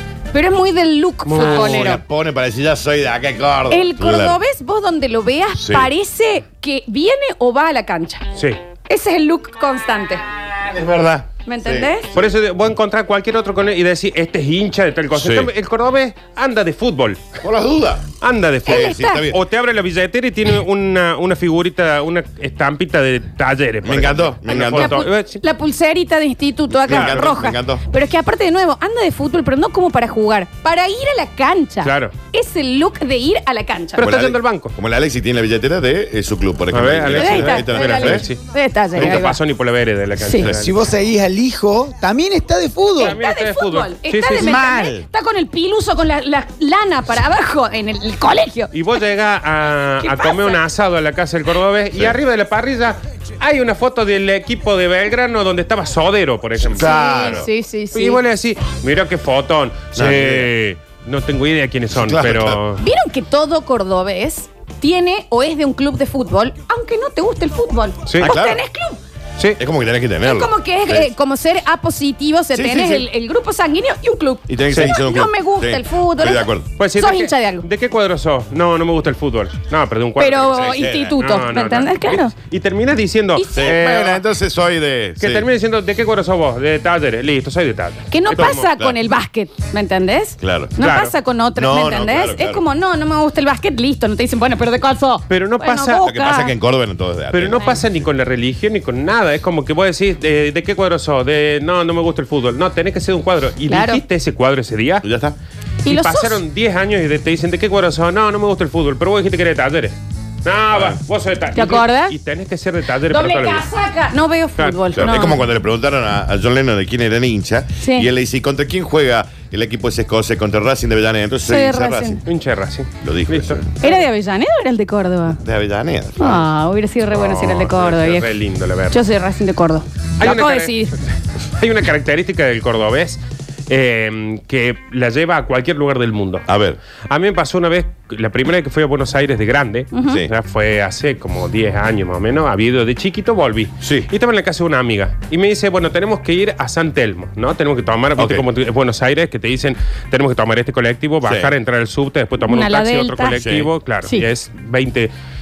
Pero es muy del look Muy ¿Cómo futbolero. la pone para decir ya soy de acá, Córdoba? El cordobés, vos donde lo veas, Sí. parece que viene o va a la cancha. Sí. Ese es el look constante. Claro, Ah, Es verdad. ¿Me entendés? Sí. Por eso de- vos encontrás cualquier otro con él y decís, este es hincha de tal cosa. Sí. El cordobés anda de fútbol. Por las dudas. Anda de fútbol. Él está. O te abre la billetera y tiene una, una figurita, una estampita de talleres. por Me ejemplo. encantó, me Una encantó. La, foto. Eh, pul- Sí. la pulserita de instituto acá, Me encantó, roja. me encantó. Pero es que aparte, de nuevo, anda de fútbol, pero no como para jugar, para ir a la cancha. Claro. Es el look de ir a la cancha. Pero- Como está la yendo Ale- al banco. Como la Alexi tiene la billetera de eh, su club, por A ejemplo. ver, Alexis. Ahí está, Ahí está, ahí mira, está, Alexis. Ahí está, llega, Nunca ahí va. pasó ni por la vereda de la cancha. Sí. Dale. Si vos seguís al hijo, también está de fútbol. También. Está de fútbol, este Sí, está sí, de sí. ¿me Mal. entendés? Está con el piluso, con la, la lana para abajo en el, el colegio. Y vos llegás a, ¿Qué a pasa? comer un asado a la casa del cordobés y arriba de la parrilla hay una foto del equipo de Belgrano donde estaba Sodero, por ejemplo. Claro. Sí, sí, sí. Y vos le decís, mira qué fotón. Sí. No tengo idea quiénes son, Claro, pero. claro. ¿Vieron que todo cordobés tiene o es de un club de fútbol, aunque no te guste el fútbol? Sí. Vos Ah, claro. tenés club. Sí. Es como que tenés que Es tenerlo. como que es Sí. eh, como ser A positivo, se Sí, tenés sí, sí. El, el grupo sanguíneo y un club. Y tenés que ser No, hincha de un no club. me gusta Sí, el fútbol. estoy de acuerdo. Puedes decir, sos Pues ¿de qué- hincha de algo. ¿De qué cuadro sos? No, no me gusta el fútbol. No, pero de un cuadro. pero sí, sí, instituto, No, no, ¿me no. entendés? Claro. Y, y terminas diciendo. Y sí. eh, Bueno, entonces soy de. que sí. termina diciendo, ¿de qué cuadro sos vos? De talleres. Listo, soy de talleres. Que no Es como- pasa con claro. el básquet, ¿me entendés? Claro. No Claro. pasa con otros, No, ¿me no, entendés? claro, claro. Es como, no, no me gusta el básquet, listo. No te dicen, bueno, pero ¿de cuál sos? Pero no Bueno, pasa- Boca. Lo que pasa es que en Córdoba entonces de Pero no pasa ni con la religión ni con nada. Es como que vos decís, ¿de, de qué cuadro sos? De, no, no me gusta el fútbol. No, tenés que ser de un cuadro. Y Claro. dijiste ese cuadro ese día. Ya está. Y Y lo sos. pasaron 10 años y de- te dicen, ¿de qué cuadro sos? No, no me gusta el fútbol. Pero vos dijiste que eres de talleres. No, va, vos sos de talleres. ¿Te acordás? Y tenés que ser de talleres para Doble toda la vida. casaca. No veo Claro, fútbol. Claro, no. Es como cuando le preguntaron a, a John Lennon de quién era el hincha. Sí. Y él le dice, ¿y contra quién juega el equipo ese escocés? Contra el Racing de Avellaneda. Entonces soy Soy hincha de Racing. Racing. Hincha de Racing. Lo dijo Listo. eso. ¿Era de Avellaneda o era el de Córdoba? De Avellaneda. Ah, hubiera sido re bueno si era el de No, Córdoba, es viejo. Oh, re lindo, la verdad. Yo soy Racing de Córdoba. Lo acabo de cara- decidir. hay una característica del cordobés eh, que la lleva a cualquier lugar del mundo. A ver. A mí me pasó una vez, la primera vez que fui a Buenos Aires de grande, Sí. ya fue hace como 10 años más o menos, había ido de chiquito, volví. Sí. Y estaba en la casa de una amiga. Y me dice, bueno, tenemos que ir a San Telmo, ¿no? Tenemos que tomar, viste Ok. como es Buenos Aires, que te dicen, tenemos que tomar este colectivo, bajar, Sí. entrar al subte, después tomar Una un la taxi, otro Delta. colectivo, Sí. claro. Sí. Y es 20.